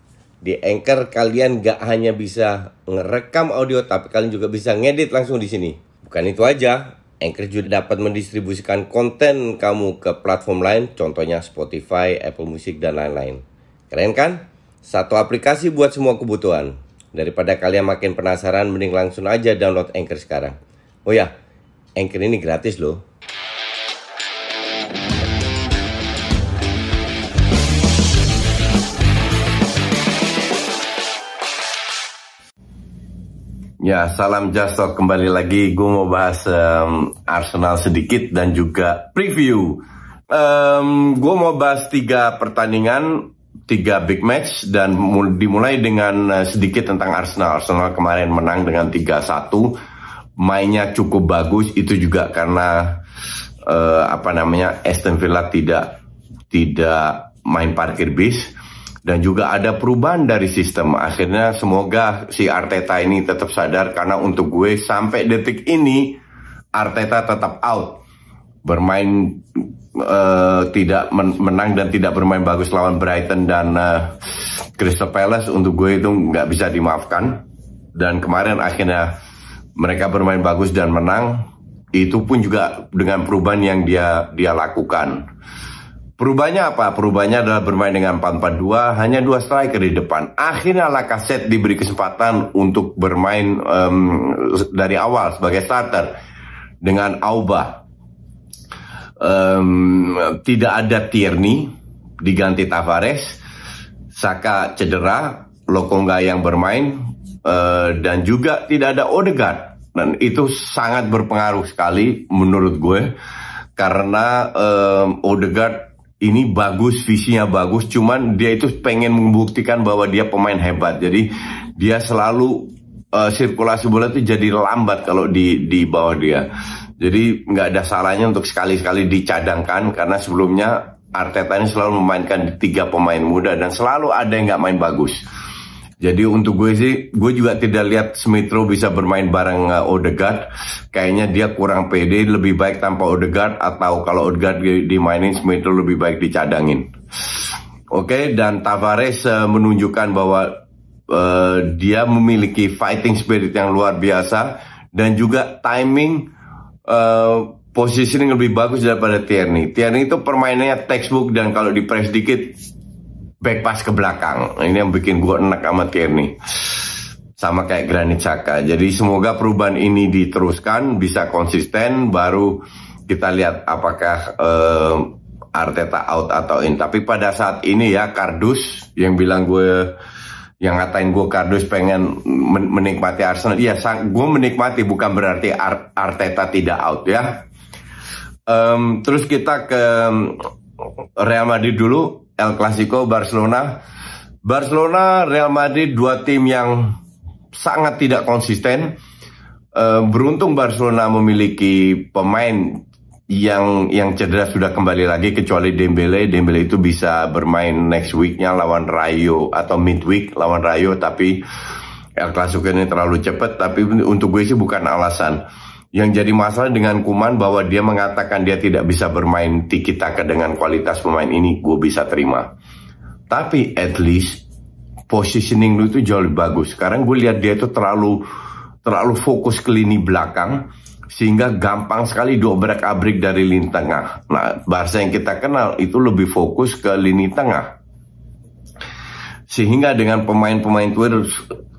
Di Anchor kalian nggak hanya bisa ngerekam audio, tapi kalian juga bisa ngedit langsung di sini. Bukan itu aja, Anchor juga dapat mendistribusikan konten kamu ke platform lain, contohnya Spotify, Apple Music, dan lain-lain. Keren kan? Satu aplikasi buat semua kebutuhan. Daripada kalian makin penasaran, mending langsung aja download Anchor sekarang. Oh ya, Anchor ini gratis loh. Ya, salam Jastok kembali lagi. Gue mau bahas um, Arsenal sedikit dan juga preview. Um, gue mau bahas tiga pertandingan, tiga big match dan dimulai dengan uh, sedikit tentang Arsenal. Arsenal kemarin menang dengan 3-1. Mainnya cukup bagus. Itu juga karena uh, apa namanya Aston Villa tidak tidak main parkir bis dan juga ada perubahan dari sistem. Akhirnya semoga si Arteta ini tetap sadar karena untuk gue sampai detik ini Arteta tetap out. Bermain uh, tidak men menang dan tidak bermain bagus lawan Brighton dan uh, Crystal Palace untuk gue itu nggak bisa dimaafkan. Dan kemarin akhirnya mereka bermain bagus dan menang. Itu pun juga dengan perubahan yang dia dia lakukan. Perubahannya apa? Perubahannya adalah bermain dengan 4-4-2, hanya dua striker di depan. Akhirnya Lacazette diberi kesempatan untuk bermain um, dari awal sebagai starter dengan Auba. Um, tidak ada Tierney, diganti Tavares, Saka cedera, Lokonga yang bermain, uh, dan juga tidak ada Odegaard. Dan itu sangat berpengaruh sekali menurut gue karena um, Odegaard ini bagus, visinya bagus, cuman dia itu pengen membuktikan bahwa dia pemain hebat. Jadi dia selalu uh, sirkulasi bola itu jadi lambat kalau di di bawah dia. Jadi nggak ada salahnya untuk sekali-sekali dicadangkan karena sebelumnya Arteta ini selalu memainkan tiga pemain muda dan selalu ada yang nggak main bagus. Jadi untuk gue sih, gue juga tidak lihat Smithrow bisa bermain bareng uh, Odegaard. Kayaknya dia kurang pede, lebih baik tanpa Odegaard atau kalau Odegaard dimainin Smithrow lebih baik dicadangin. Oke, okay, dan Tavares uh, menunjukkan bahwa uh, dia memiliki fighting spirit yang luar biasa dan juga timing uh, positioning lebih bagus daripada Tierney. Tierney itu permainannya textbook dan kalau di press dikit back pass ke belakang. Ini yang bikin gue enak sama Tierney. Sama kayak Granit Xhaka. Jadi semoga perubahan ini diteruskan, bisa konsisten, baru kita lihat apakah uh, Arteta out atau in. Tapi pada saat ini ya Kardus yang bilang gue yang ngatain gue Kardus pengen menikmati Arsenal. Iya, gue menikmati bukan berarti Arteta tidak out ya. Um, terus kita ke Real Madrid dulu. El Clasico Barcelona. Barcelona, Real Madrid dua tim yang sangat tidak konsisten. Uh, beruntung Barcelona memiliki pemain yang yang cedera sudah kembali lagi kecuali Dembele. Dembele itu bisa bermain next weeknya lawan Rayo atau midweek lawan Rayo tapi El Clasico ini terlalu cepat tapi untuk gue sih bukan alasan. Yang jadi masalah dengan Kuman bahwa dia mengatakan dia tidak bisa bermain tiki taka dengan kualitas pemain ini, gue bisa terima. Tapi at least positioning lu itu jauh lebih bagus. Sekarang gue lihat dia itu terlalu terlalu fokus ke lini belakang sehingga gampang sekali dobrak abrik dari lini tengah. Nah, bahasa yang kita kenal itu lebih fokus ke lini tengah. Sehingga dengan pemain-pemain itu